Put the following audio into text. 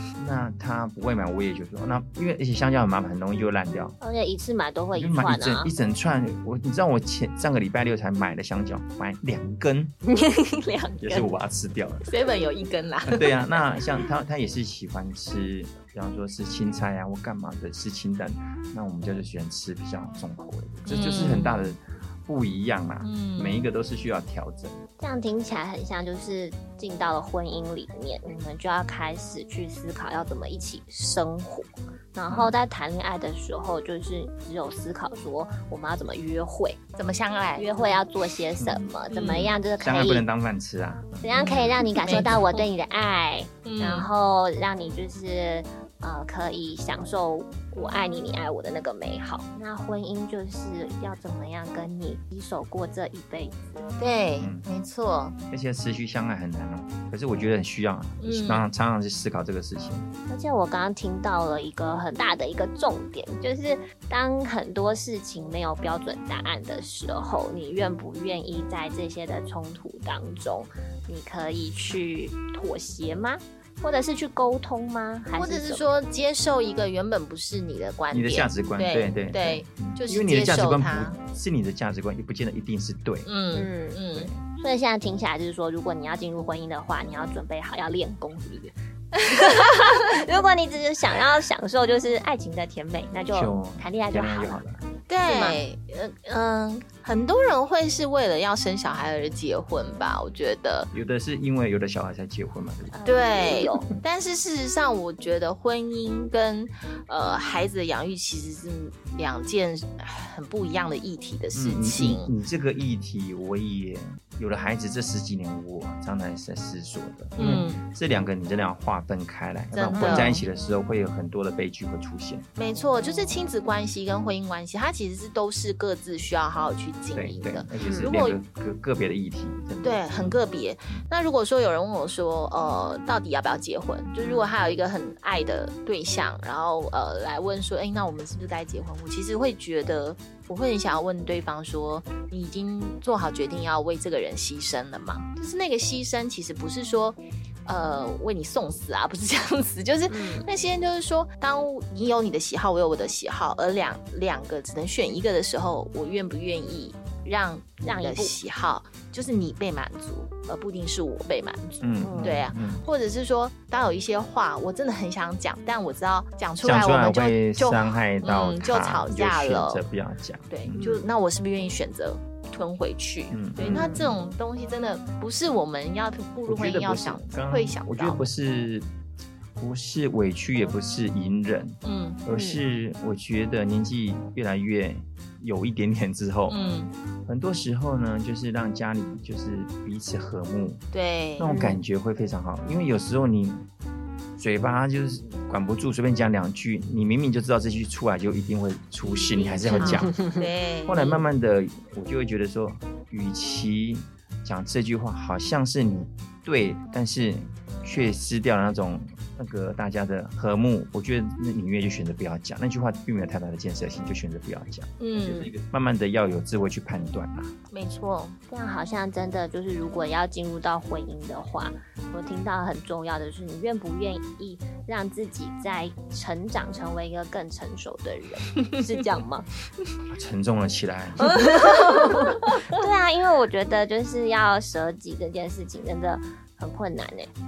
那她不会买，我也就说那因为而且香蕉很麻烦，很容易就烂掉。而且一次买都会我一就买串一啊整一，整串，我你知道我前上个礼拜六才买的香蕉，买两根，两也是根。我把它吃掉了。 seven 有一根啦，对呀、啊，那像他他也是喜欢吃，比方说吃青菜啊或干嘛的，吃清淡。那我们家就喜欢吃比较重口味的，这嗯就是很大的不一样啦、嗯每一个都是需要调整。这样听起来很像，就是进到了婚姻里面，你们就要开始去思考要怎么一起生活。然后在谈恋爱的时候，就是只有思考说我们要怎么约会，怎么相爱？约会要做些什么，怎么样就是香可菜嗯不以能当饭吃啊。怎样可以让你感受到我对你的爱，嗯然后让你就是呃可以享受我爱你，你爱我的那个美好。那婚姻就是要怎么样跟你携手过这一辈子？对嗯，没错，而且持续相爱很难哦，可是我觉得很需要啊，嗯常常常常去思考这个事情。而且我刚刚听到了一个很大的一个重点，就是当很多事情没有标准答案的时候，你愿不愿意在这些的冲突当中，你可以去妥协吗？或者是去沟通吗？还或者什是么说接受一个原本不是你的观你点，的价值观，对对对对，嗯就是因为你的价值观接受它不是你的价值观，也不见得一定是对。嗯嗯，嗯，所以现在听起来就是说，如果你要进入婚姻的话，你要准备好要练功，是不是？ 如果你只是想要享受就是爱情的甜美，那就就谈恋爱就好就了。了。对，呃嗯，很多人会是为了要生小孩而结婚吧？我觉得，有的是因为有的小孩才结婚嘛，对呃不对？对嗯 有，但是事实上，我觉得婚姻跟呃孩子的养育其实是两件很不一样的议题的事情。嗯你你这个议题，我也有了孩子这十几年，我常常在思索的。嗯嗯，，这两个你真的要划分开来，要不真然的混在一起的时候，会有很多的悲剧会出现。没错，就是亲子关系跟婚姻关系，它其实是都是各自需要好好去经对营对的。，而且是如两果个个个别的议题，真的。对，很个别。那如果说有人问我说，呃，到底要不要结婚？就如果他有一个很爱的对象，然后呃来问说，哎、那我们是不是该结婚？我其实会觉得，我会很想要问对方说，你已经做好决定要为这个人牺牲了吗？就是那个牺牲，其实不是说。呃，为你送死啊，不是这样子，就是嗯那些就是说，当你有你的喜好，我有我的喜好，而两两个只能选一个的时候，我愿不愿意让你让一的步喜好，就是你被满足，而不一定是我被满足。嗯，对啊，嗯，或者是说，当有一些话我真的很想讲，但我知道讲出讲来出我来们就会就伤害到嗯他就吵架你就了选择不要讲。对，嗯就那我是不是愿意选择吞回去？嗯对，嗯那这种东西真的不是我们要步入我婚姻觉得要不是想，刚会想我觉得到不，是，不是委屈，也不是隐忍，嗯而是我觉得年纪越来越有一点点之后，嗯，很多时候呢，就是让家里就是彼此和睦，对那，种感觉会非常好。因为有时候你嘴巴就是管不住，随便讲两句，你明明就知道这句出来就一定会出事，你还是要讲。对，后来慢慢的，我就会觉得说，与其讲这句话，好像是你对，但是却失掉了那种那个大家的和睦。我觉得那宁愿就选择不要讲那句话，并没有太大的建设性，就选择不要讲。就是一嗯，个慢慢的要有智慧去判断啦。没错，这样好像真的就是，如果要进入到婚姻的话，我听到很重要的是，你愿不愿意让自己在成长，成为一个更成熟的人，是这样吗？ 沉重了起来，对啊，因为我觉得就是要舍己这件事情真的很困难哎、